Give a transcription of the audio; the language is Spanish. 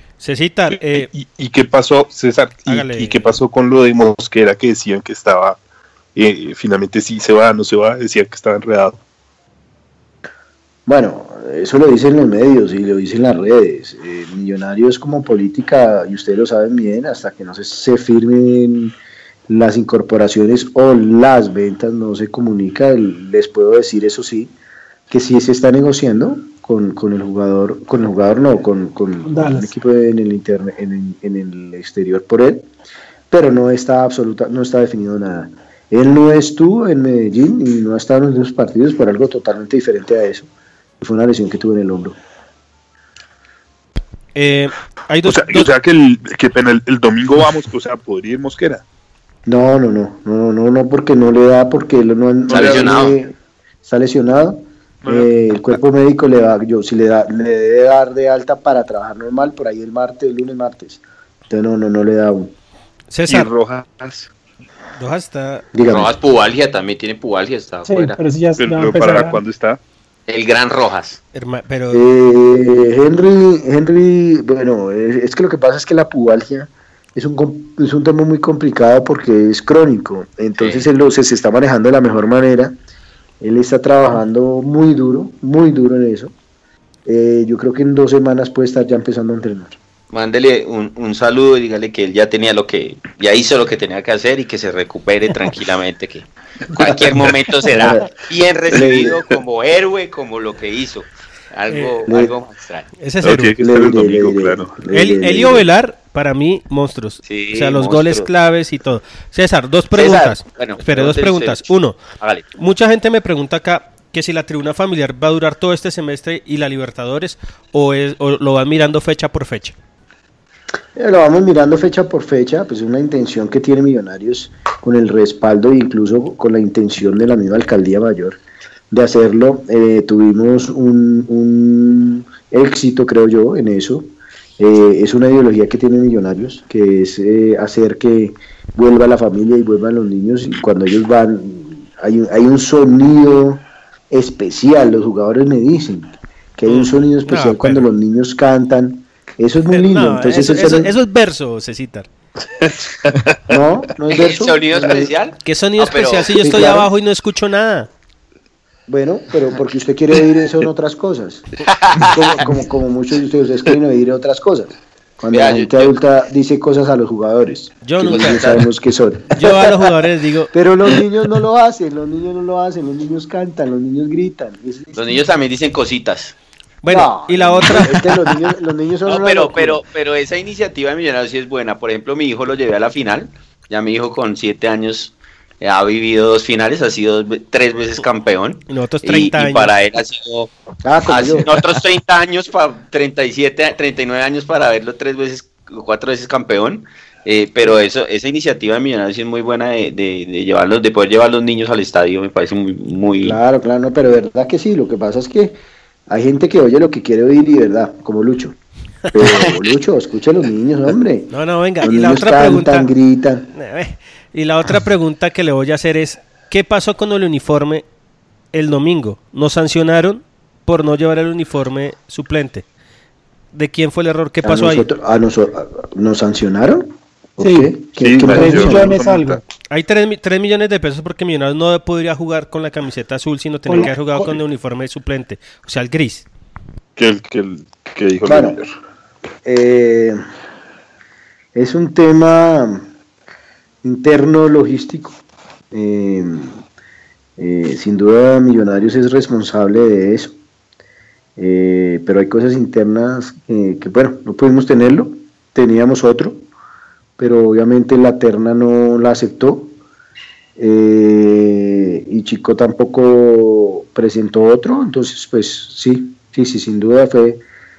Cecita, eh, ¿Y, y qué pasó, César? ¿Y, Hágale. y qué pasó con lo de Mosquera que decían que estaba, eh, finalmente sí se va, no se va, decían que estaba enredado? Bueno, eso lo dicen los medios y lo dicen las redes. Eh, Millonarios como política, y ustedes lo saben bien, hasta que no se, se firmen las incorporaciones o las ventas, no se comunica. Les puedo decir, eso sí, que sí se está negociando con, con el jugador, con el jugador no, con, con equipo en el, interne- en, en el exterior por él, pero no está absoluta, no está definido nada. Él no estuvo en Medellín y no ha estado en los partidos por algo totalmente diferente a eso. Fue una lesión que tuvo en el hombro. eh, hay O dos, sea, o sea que, el, que el, el domingo vamos, o sea, podría ir Mosquera. No, no, no, no, no, no, porque no le da, porque él no, no Está le- lesionado. está lesionado. Eh, el cuerpo médico le va, yo si le da, le debe dar de alta para trabajar normal por ahí el martes, el lunes, martes. Entonces no, no, no le da aún. César. Y Rojas. Rojas está. Dígame. Rojas Pubalgia también tiene Pubalgia, está Sí, afuera. pero eso ya, ya Pero, ¿para cuándo está? El gran Rojas. herma- pero Eh, Henry, Henry, bueno, es, es que lo que pasa es que la pubalgia es un, com- es un tema muy complicado porque es crónico, entonces Sí. él lo- se, se está manejando de la mejor manera, él está trabajando muy duro, muy duro en eso, Eh, yo creo que en dos semanas puede estar ya empezando a entrenar. Mándele un, un saludo y dígale que él ya tenía lo que, ya hizo lo que tenía que hacer y que se recupere tranquilamente, que cualquier momento será bien recibido como héroe, como lo que hizo. Algo, Eh, algo magistral. ese es el le domingo, claro. El, Elio. Velar, para mí, monstruos. Sí, o sea, los goles claves y todo. César, dos César, preguntas. bueno, Espere, dos preguntas. Uno, Hágale. mucha gente me pregunta acá que si la tribuna familiar va a durar todo este semestre y la Libertadores o, es, o lo van mirando fecha por fecha. Eh, Lo vamos mirando fecha por fecha, pues es una intención que tiene Millonarios con el respaldo e incluso con la intención de la misma alcaldía mayor de hacerlo. Eh, tuvimos un, un éxito, creo yo, en eso. Eh, es una ideología que tiene Millonarios, que es eh, hacer que vuelva la familia y vuelvan los niños. Y cuando ellos van, hay, un- hay un sonido especial, los jugadores me dicen que hay un sonido especial No, cuando los niños cantan. Eso es muy lindo. No, Entonces, eso, eso- era- eso es verso, Cecitar. no, no es verso. ¿Sonido No, especial? ¿Qué sonido Ah, pero- especial si yo Sí, estoy claro. abajo y no escucho nada? Bueno, pero porque usted quiere oír eso en otras cosas. Como, como, como muchos de ustedes, ustedes quieren oír otras cosas. Cuando Vea, la gente yo- adulta dice cosas a los jugadores. Yo que nunca- sabemos qué son. Yo a los jugadores digo, Pero los niños no lo hacen, los niños no lo hacen, los niños cantan, los niños gritan. Es- es- Los niños también dicen cositas. Bueno, No, y la otra, Es que los niños, los niños son No, pero, pero, pero esa iniciativa de Millonarios sí es buena. Por ejemplo, mi hijo lo llevé a la final. Ya mi hijo con siete años eh, ha vivido dos finales, ha sido tres veces campeón. y nosotros Y, 30 y años. para él ha sido Ah, hace- otros 30 años, para 37, 39 años para verlo tres veces, cuatro veces campeón. Eh, pero eso, esa iniciativa de Millonarios sí es muy buena de, de, de llevarlos, de poder llevar a los niños al estadio, me parece muy, muy Claro, claro, no, pero de verdad que sí. Lo que pasa es que hay gente que oye lo que quiere oír y verdad, como Lucho. Pero Lucho, escucha a los niños, hombre. No, no, venga. Los Y la otra cantan, pregunta, gritan. Eh, Y la otra pregunta que le voy a hacer es, ¿qué pasó con el uniforme el domingo? ¿Nos sancionaron por no llevar el uniforme suplente? ¿De quién fue el error? ¿Qué A pasó ahí? nosotros- a noso- a- ¿Nos sancionaron? ¿Por Sí. qué? ¿Qué- Sí, millones algo. Hay 3, millones de pesos porque Millonarios no podría jugar con la camiseta azul, sino tenía Con- que haber jugado con- con el uniforme suplente, o sea, el gris. Que, el, que, el, que dijo mayor. Eh, es un tema interno logístico. Eh, eh, sin duda Millonarios es responsable de eso. Eh, pero hay cosas internas que, que, bueno, no pudimos tenerlo. Teníamos otro, pero obviamente la terna no la aceptó. Eh, y Chico tampoco presentó otro, entonces pues sí, sí, sí, sin duda fue,